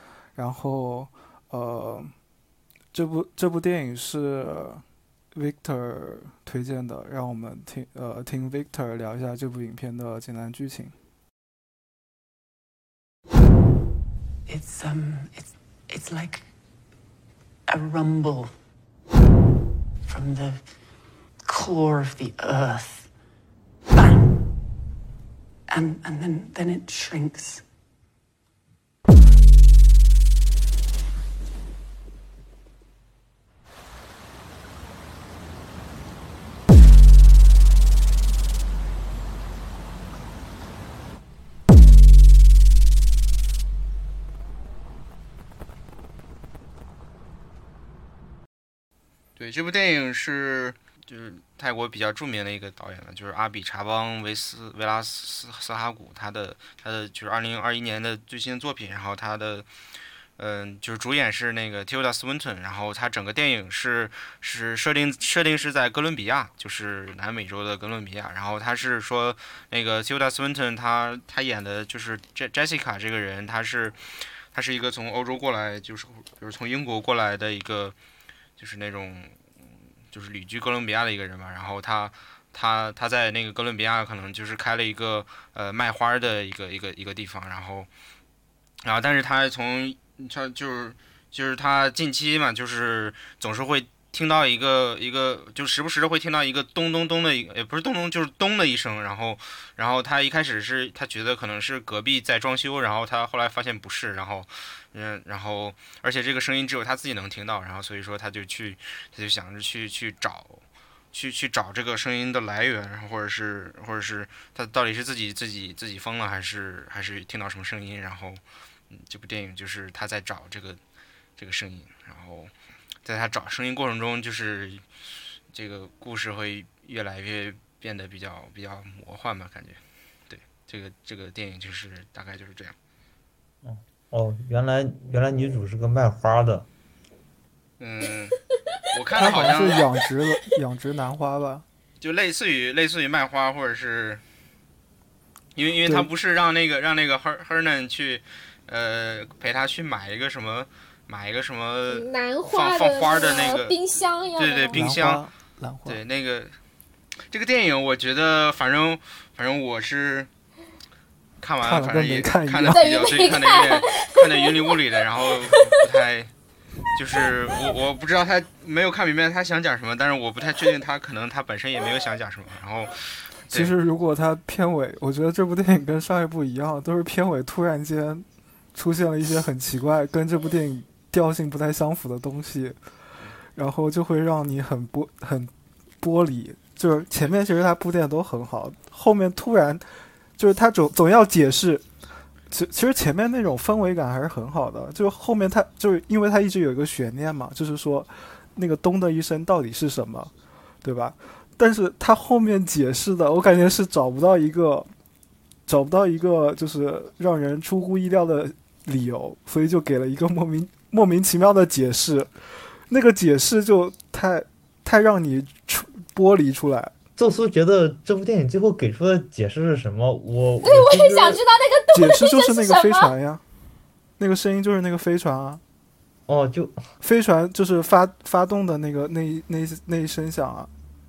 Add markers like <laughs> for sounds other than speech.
然后呃，这部这部电影是 Victor 推荐的，让我们听呃听 Victor 聊一下这部影片的简单剧情。It's um it's it's like a rumble from the core of the earth. Bang! And and then then it shrinks. 对，这部电影是就是泰国比较著名的一个导演了，就是阿比查邦维斯维拉斯斯哈古，他的他的就是二零二一年的最新的作品，然后他的嗯就是主演是那个 Tilda Swinton，然后他整个电影是是设定设定是在哥伦比亚，就是南美洲的哥伦比亚，然后他是说那个 Tilda Swinton 他他演的就是 j Jessica 这个人，他是他是一个从欧洲过来，就是就是从英国过来的一个。就是那种，就是旅居哥伦比亚的一个人嘛。然后他，他，他在那个哥伦比亚可能就是开了一个呃卖花的一个一个一个地方。然后，然后但是他从他就是就是他近期嘛，就是总是会听到一个一个，就时不时的会听到一个咚咚咚的一个，也不是咚咚，就是咚的一声。然后，然后他一开始是他觉得可能是隔壁在装修，然后他后来发现不是，然后。嗯，然后而且这个声音只有他自己能听到，然后所以说他就去，他就想着去去找，去去找这个声音的来源，然后或者是或者是他到底是自己自己自己疯了，还是还是听到什么声音？然后，嗯，这部电影就是他在找这个这个声音，然后在他找声音过程中，就是这个故事会越来越变得比较比较魔幻吧，感觉，对，这个这个电影就是大概就是这样。哦，原来原来女主是个卖花的。嗯，我看它的好像是养殖养殖兰花吧？就类似于类似于卖花，或者是，因为因为对他不是让那个让那个 Her Hernan 去，呃，陪他去买一个什么买一个什么，兰花放放花的的那个冰箱呀对对冰箱兰花，对那个这个电影，我觉得反正反正我是看完反正也看的比较看的有点看 <laughs> 的云里雾里的，然后不太。就是我我不知道他没有看明白他想讲什么，但是我不太确定他可能他本身也没有想讲什么。然后其实如果他片尾，我觉得这部电影跟上一部一样，都是片尾突然间出现了一些很奇怪、跟这部电影调性不太相符的东西，然后就会让你很剥很剥离。就是前面其实它铺垫都很好，后面突然就是他总总要解释。其其实前面那种氛围感还是很好的，就后面他就是因为他一直有一个悬念嘛，就是说那个咚的一声到底是什么，对吧？但是他后面解释的，我感觉是找不到一个找不到一个就是让人出乎意料的理由，所以就给了一个莫名莫名其妙的解释，那个解释就太太让你出剥离出来。宙斯觉得这部电影最后给出的解释是什么？我对，我也想知道那个解释就是那个飞船呀，那个声音就是那个飞船啊，哦，就飞船就是发发动的那个那一那那一声响啊。